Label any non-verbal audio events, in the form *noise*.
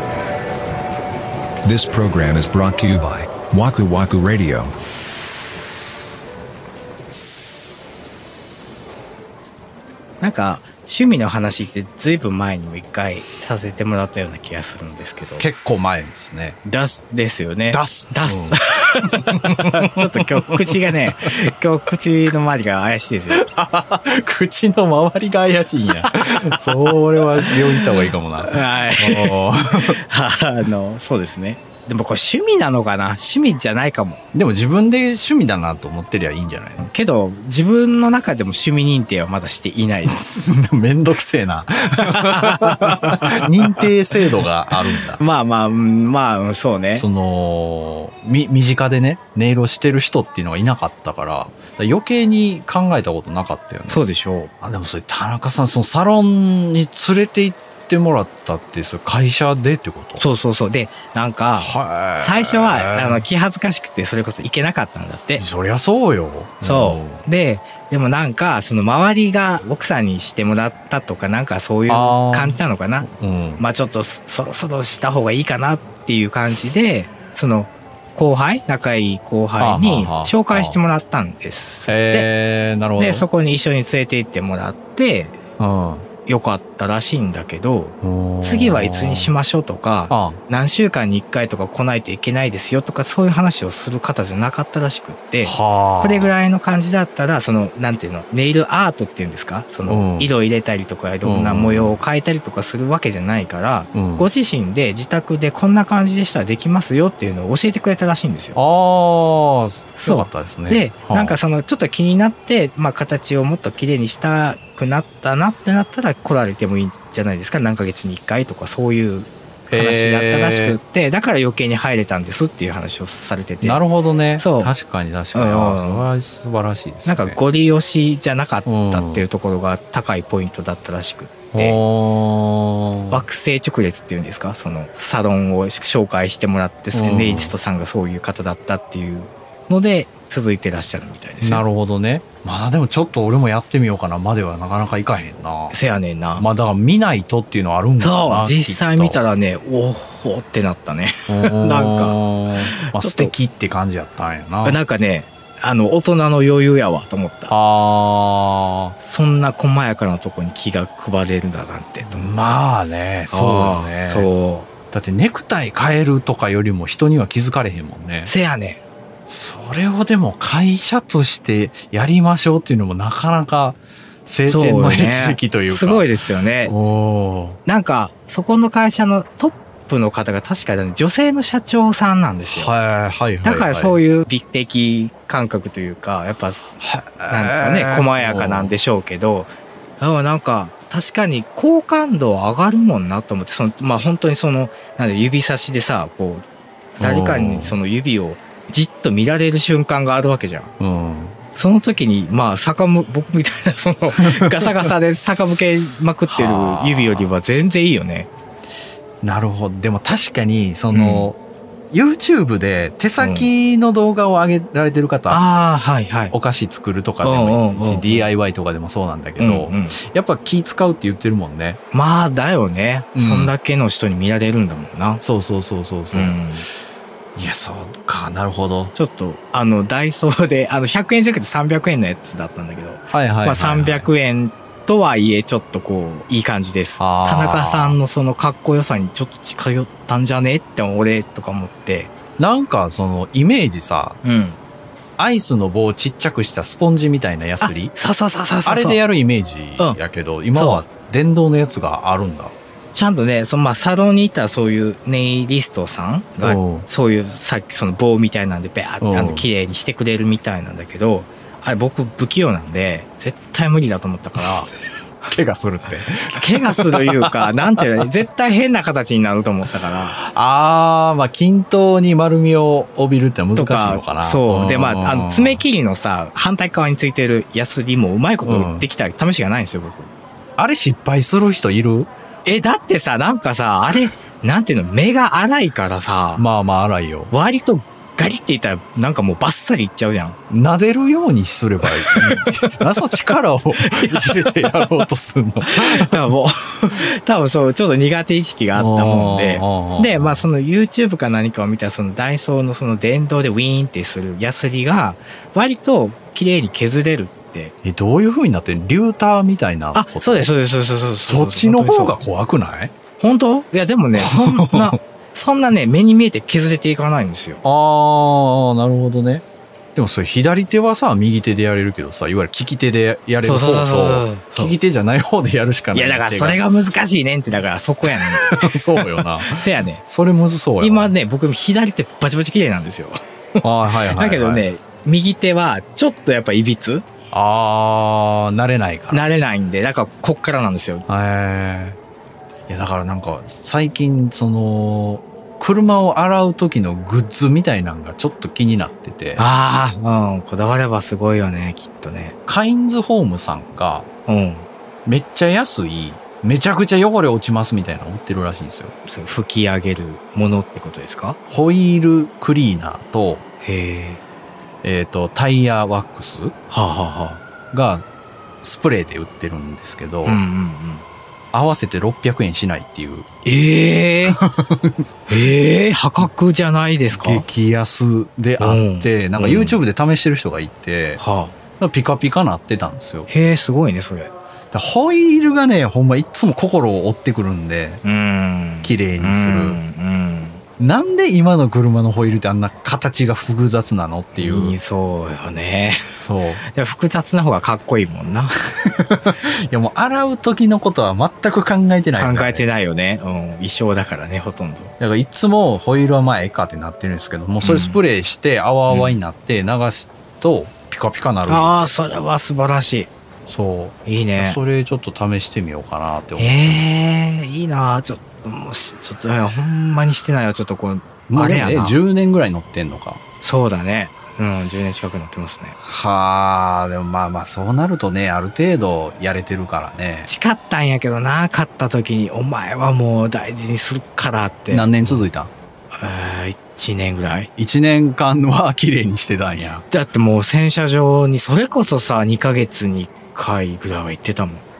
This program is brought to you by Waku Waku Radio. なんか趣味の話ってずいぶん前にも一回させてもらったような気がするんですけど結構前ですね。出すですよね出す出す、 *laughs* ちょっと今日口が *laughs* ね今日口の周りが怪しいですよ *laughs* 口の周りが怪しいん *laughs* や。それは病院行った方がいいかもな。はいおーあのそうですねでもこれ趣味なのかな趣味じゃないかもでも自分で趣味だなと思ってりゃいいんじゃないのけど自分の中でも趣味認定はまだしていないです *laughs* めんどくせえな。 *laughs* 認定制度があるんだ。まあまあうんまあうんそうねその、み、身近でね、音色してる人っていうのがいなかったから、だから余計に考えたことなかったよね。そうでしょうあ、でもそれ田中さん、そのサロンに連れて行ってもらったって、それ会社でってことそうそうそうでなんかは最初はあの気恥ずかしくてそれこそ行けなかったんだってそりゃそうよ。そうででもなんかその周りが奥さんにしてもらったとかなんかそういうあー感じなのかなうん。うん。まあちょっとそそろそろした方がいいかなっていう感じでその後輩仲いい後輩にはあはあはあ紹介してもらったんですってえー、なるほど。でそこに一緒に連れて行ってもらってよかったらしいんだけどうん。次はいつにしまましょうとかあ何週間に1回とか来ないといけないですよとかそういう話をする方じゃなかったらしくってはあ。これぐい。らいの感じだったらそのなんていうのネイルアートっていうんですかそのうん色入れたりとかいろんな模様を変えたりとかするわけじゃないからうんご自身で自宅でこんな感じでしたらできますよっていうのを教えてくれたらしいんですよ。ああ、そうよかったですね。ではあなんか、そのちょっと気になって、まあ、形をもっと綺麗にしたくなったなってなったら来られてもいいんじゃないですか何ヶ月に1回とかそういう話だったらしくって、だから余計に入れたんですっていう話をされててなるほどね。そう確かに確かに。うんああそれは素晴らしいですなね。んかゴリ押しじゃなかったっていうところが高いポイントだったらしくって、おー惑星直列っていうんですかそのサロンを紹介してもらって、うんネイリストさんがそういう方だったっていうので続いてらっしゃるみたいですよなるほどね。まあでもちょっと俺もやってみようかなまではなかなかいかへんな。せやねんな、まあだから見ないとっていうのはあるんだろうそな。う実際見たら、らねおほってなったねなんなんかまちょあっと素敵って感じやったんやな。なんかねあの大人の余裕やわと思ったあそんな細やかなとこに気が配れるんだなんてーまあね、そうね。そだってネクタイ変えるとかよりも人には気づかれへんもんねう。せやねんそれをでも会社としてやりましょうっていうのもなかなか晴そう天よのね霹靂というか。すごいい。ですよねおーなんかそこの会社のトップの方が確かね女性の社長さんなんですよ、はいはいはい。だからそういう、いう美的感覚というかやっぱなんかね細やかなんでしょうけどでもなんか確かに好感度は上がるもんなと思ってそのまあ本当にそのなんで指差しでさこう誰かにその指をじっと見られる瞬間があるわけじゃん。うん。その時にまあ逆む僕みたいな *laughs* そのガサガサで逆向けまくってる指よりは全然いいよね。なるほど。でも確かに、その、YouTube で手先の動画を上げられてる方、ああはいはい。お菓子作るとかでもいいうんうんうし、ん DIY とかでもそうなんだけど、うんうんやっぱ気使うって言ってるもんね。まあだよね、うんそんだけの人に見られるんだもんな。そうそうそうそうそう、うんいや、そうか、なるほど。ちょっとあのダイソーで *laughs* あの100円じゃなくて300円のやつだったんだけど、はいはいはい、まあ、300円とはいえちょっとこういい感じですあー田中さんのそのかっこよさにちょっと近寄ったんじゃねって俺とか思ってなんか、その、イメージさ、うんアイスの棒をちっちゃくしたスポンジみたいなヤスリさささささあれでやるイメージやけど、今は電動のやつがあるんだ。ちゃんとねそのまあサロンに行ったらそういうネイリストさんがうんそういうさっきその棒みたいなんでベアってあうのん綺麗にしてくれるみたいなんだけどあれ僕不器用なんで絶対無理だと思ったから *laughs* 怪我するって。怪我するいうか、なんていうの、絶対変な形になると思ったから。 *laughs* あー、まあ、均等に丸みを帯びるって難しいとのかな。そう。で、まうんあ、あの、爪切りのさ、反対側についてるヤスリもうまいことできた試しがないんですよ、僕。あれ失敗する人いるえ、だってさ、なんかさ、あれ、なんていうの、目が荒いからさ、まあまあ、荒いよ。割とガリっていったらなんかもうバッサリいっちゃうじゃん。 *laughs* 撫でるようにすればいい。 *laughs* なそ力を入れてやろうとす *laughs* んの。だからもう、 *laughs* 多分そう、ちょっと苦手意識があったもんで。で、まあその YouTube か何かを見たらそのダイソーのその電動でウィーンってするヤスリが割と綺麗に削れるって。え、どういう風になってるリューターみたいなあこ、とそうです、そうです、そうです、そうです。そっちの方が本当に怖くないそう。本当いやでもね、そん *laughs* な、そんなね、目に見えて削れていかないんですよ。あー、なるほどね。でもそれ左手はさ、右手でやれるけどさ、いわゆる利き手でやれる方そうそうそうそうと、利き手じゃない方でやるしかいなやい。だからそれが難しいねんって、だからそこやねん。手がそうよな。せやねん。 *laughs* それむずそうや今な。ね、僕左手バチバチ綺麗なんですよ。あーはいはいはい。だけどね、。右手はちょっとやっぱいびつあー、慣れないから。慣れないんで、だからこっからなんですよ。へえ。いや、だからなんか、最近、その、車を洗う時のグッズみたいなんがちょっと気になってて、ああ、うん、こだわればすごいよね、きっとね。カインズホームさんが、うん。めっちゃ安い、めちゃくちゃ汚れ落ちますみたいなの売ってるらしいんですよ。そう吹き上げるものってことですかホイールクリーナーと、へえ。えっ、と、タイヤワックスはあ、はあはが、スプレーで売ってるんですけど、あ、うんうんうん。合わせて600円しないっていう、ええ *laughs* ええ破格じゃないですか。激安であって、うんなんか YouTube で試してる人がいて、はあ、ピカピカなってたんですよ。へえ、すごいね、それ。だからホイールがねほんまいっつも心を折ってくるんでうん。綺麗にするうん。なんで今の車のホイールってあんな形が複雑なのっていうんうそうよね。 *laughs* そういいや複雑な方がかっこいいもんな。やもう洗う時のことは全く考えてない、考えていないよね。うん。衣装だからね、ほとんど。だからいつもホイールはまあええかってなってるんですけどもうそれスプレーして泡々になって流すとピカピカなる、ああ、それは素晴らしそ、い。いいうね。それちょっと試してみようかなって思う、ええいいなあちょっと、もうし、ちょっと、いやほんまにしてないわ。ちょっとこう、まああれでやもねな。 10年ぐらい乗ってんのかそうだね。うん、10年近くなってますね。はあでもまあまあそうなるとねある程度やれてるからね誓ったんやけどな、勝った時に、お前はもう大事にするからって。何年続いたんえー、1年ぐらい。一年間は綺麗にしてたんや。だってもう洗車場に、それこそさ、2ヶ月に1回ぐらいは行ってたもん。